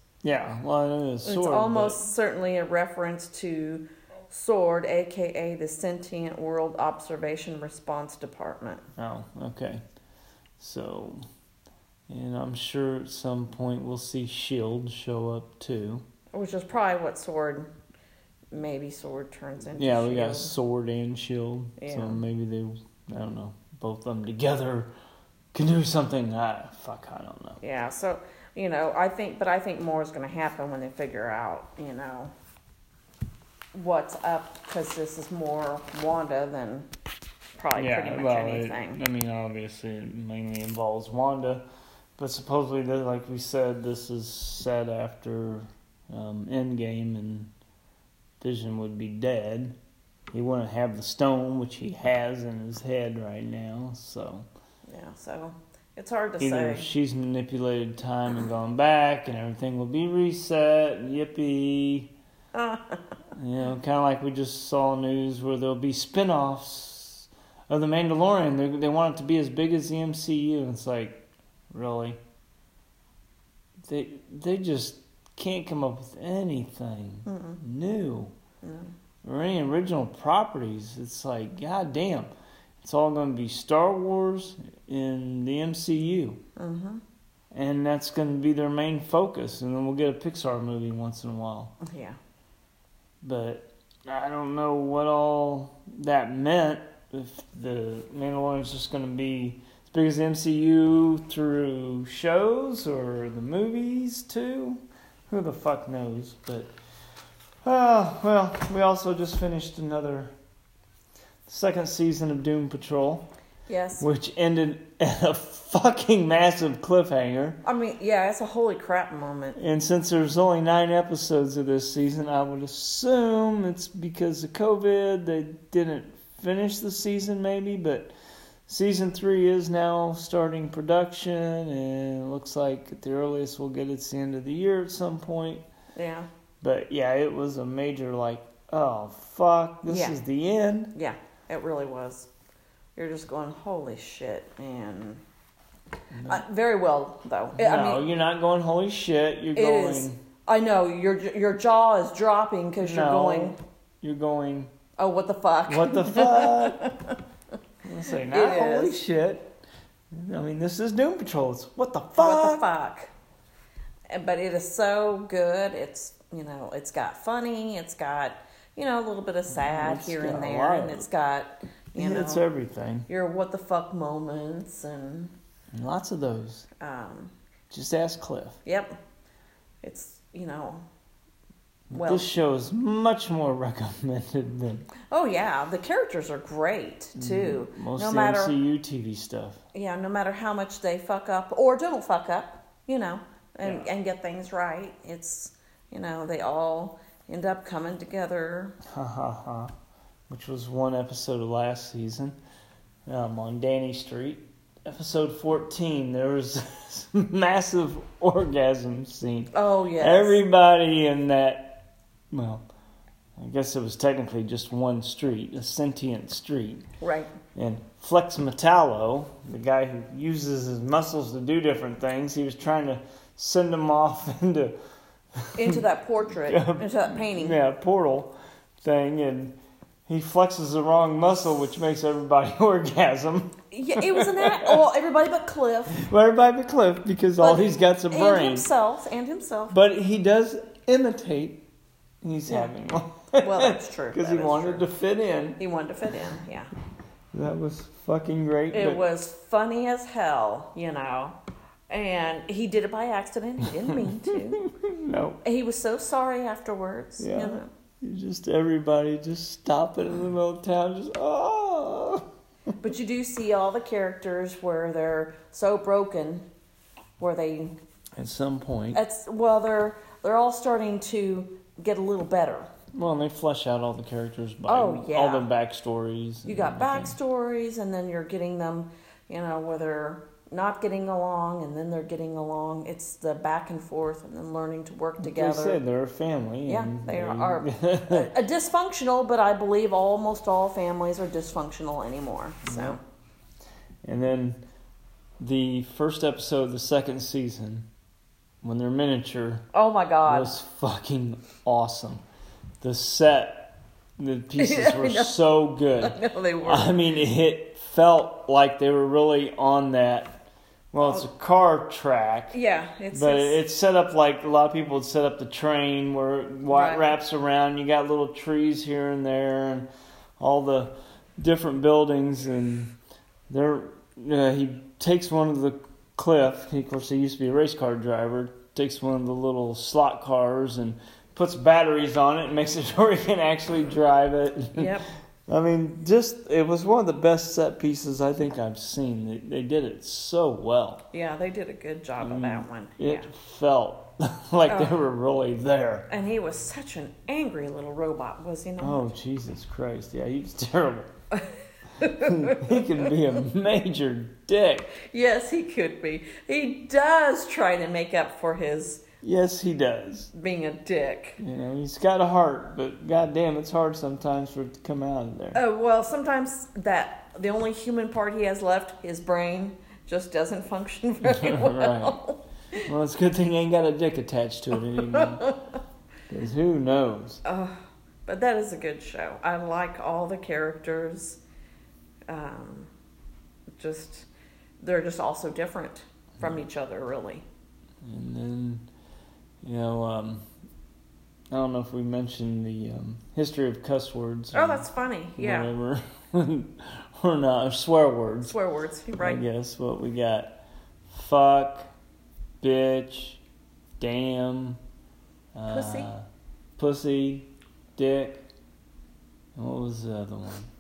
Yeah, well, it is it's sort of, but- almost certainly a reference to SWORD, aka the Sentient World Observation Response Department. Oh, okay. Oh, So, And I'm sure at some point we'll see Shield show up too. which is probably what sword, maybe sword turns into. yeah, we got shield. Sword and Shield. Yeah. So maybe they, I don't know, both of them together can do something. I, fuck, I don't know. Yeah, so you know, I think, but I think more is going to happen when they figure out, you know, what's up because this is more Wanda than probably pretty much well, it- anything. I mean, obviously, it mainly involves Wanda, but supposedly, th- like we said, this is set after um, Endgame, and Vision would be dead. He wouldn't have the stone, which he has in his head right now. So yeah, so it's hard to either say. she's manipulated time and gone back, and everything will be reset. and Yippee! You know, kind of like we just saw news where there'll be spin-offs of The Mandalorian. They, they want it to be as big as the MCU. And it's like, really? They, they just can't come up with anything Mm-mm. new No. or any original properties. It's like, god damn. It's all going to be Star Wars in the MCU. hmm And that's going to be their main focus. And then we'll get a Pixar movie once in a while Yeah. but I don't know what all that meant. If the Mandalorian's just going to be as big as the MCU through shows or the movies too, who the fuck knows? But oh well, we also just finished another second season of Doom Patrol, Yes. which ended at a fucking massive cliffhanger. I mean, yeah, it's a holy crap moment. And since there's only nine episodes of this season, I would assume it's because of COVID. They didn't finish the season, maybe, but season three is now starting production, and it looks like at the earliest we'll get it's the end of the year at some point. Yeah. But yeah, it was a major, like, oh, fuck, this Yeah. is the end. Yeah, it really was. You're just going, holy shit, and uh, very well though. I- I no, mean, you're not going, holy shit, you're It going, is. I know your your jaw is dropping because you're no, going, you're going, oh, what the fuck? What the fuck? I say, not It holy is. shit. I mean, this is Doom Patrol. It's what the fuck? What the fuck? Uh, But it is so good. It's you know, it's got funny. It's got you know a little bit of sad Mm, It's here got a and lot there, of and it. it's got you know It's everything. your what the fuck moments and Lots of those. um, Just ask Cliff. yep, it's you know. Well, this show is much more recommended than oh yeah, the characters are great too. most no of the matter MCU TV stuff. yeah, no matter how much they fuck up or don't fuck up, you know, and, Yeah. and get things right, it's, you know, they all end up coming together. Ha ha ha. Which was one episode of last season um, on Danny Street. Episode 14, there was this massive orgasm scene. Oh, yes. Everybody in that, well, I guess it was technically just one street, a sentient street. Right. And Flex Metallo, the guy who uses his muscles to do different things, he was trying to send them off into Into that portrait, into that painting. yeah a portal thing, and he flexes the wrong muscle, which makes everybody orgasm. Yeah, it was an act. Well, everybody but Cliff. Well, everybody but Cliff, because all But- he's got's a and brain. himself. And himself. But he does imitate. He's Yeah. having one Well, that's true. because That he is wanted true. to fit in. He wanted to fit in, yeah. That was fucking great. It but was funny as hell, you know. And he did it by accident. He didn't mean to. No, he was so sorry afterwards. Yeah. You know? you just everybody just stopping in the middle of town, just oh. But you do see all the characters where they're so broken, where they At some point, it's well they're they're all starting to get a little better. well, and they flesh out all the characters by Oh, yeah. all the backstories. You and got everything. backstories, and then you're getting them, you know, where they're not getting along, and then they're getting along. It's the back and forth, and then learning to work They said together. they're a family. Yeah, and they are a, a dysfunctional, but I believe almost all families are dysfunctional anymore. So And then the first episode of the second season, when they're miniature, oh my god, was fucking awesome. The set, the pieces Yeah, I were know. so good. no, they were. I mean, it felt like they were really on that Well, it's a car track. Oh. Yeah, it's. But it's- it's set up like a lot of people would set up the train where it wa- Right. wraps around. You got little trees here and there, and all the different buildings. And there, uh, he takes one of the cliff. He, of course, he used to be a race car driver. Takes one of the little slot cars and puts batteries on it and makes it where he can actually drive it. Yep. I mean, just it was one of the best set pieces I think I've seen. They, they did it so well. Yeah, they did a good job Mm, of that one. It Yeah. felt like they Oh. were really there. And he was such an angry little robot, was he not? Oh Jesus Christ! Yeah, he was terrible. he can be a major dick. Yes, he could be. He does try to make up for his Yes, he does. being a dick. You know, he's got a heart, but goddamn, it's hard sometimes for it to come out of there. Oh well, sometimes that the only human part he has left, his brain, just doesn't function very Right. well. Well, it's a good thing he ain't got a dick attached to it anymore. Because who knows? Ugh, but that is a good show. I like all the characters. Um, just they're just all so different from each other, really. And then, you know, um, I don't know if we mentioned the um, history of cuss words. Oh, and that's funny. Yeah, Whatever. or not, or swear words. swear words, I right? guess what we got fuck, bitch, damn, uh, Pussy. pussy, dick. And what was the other one?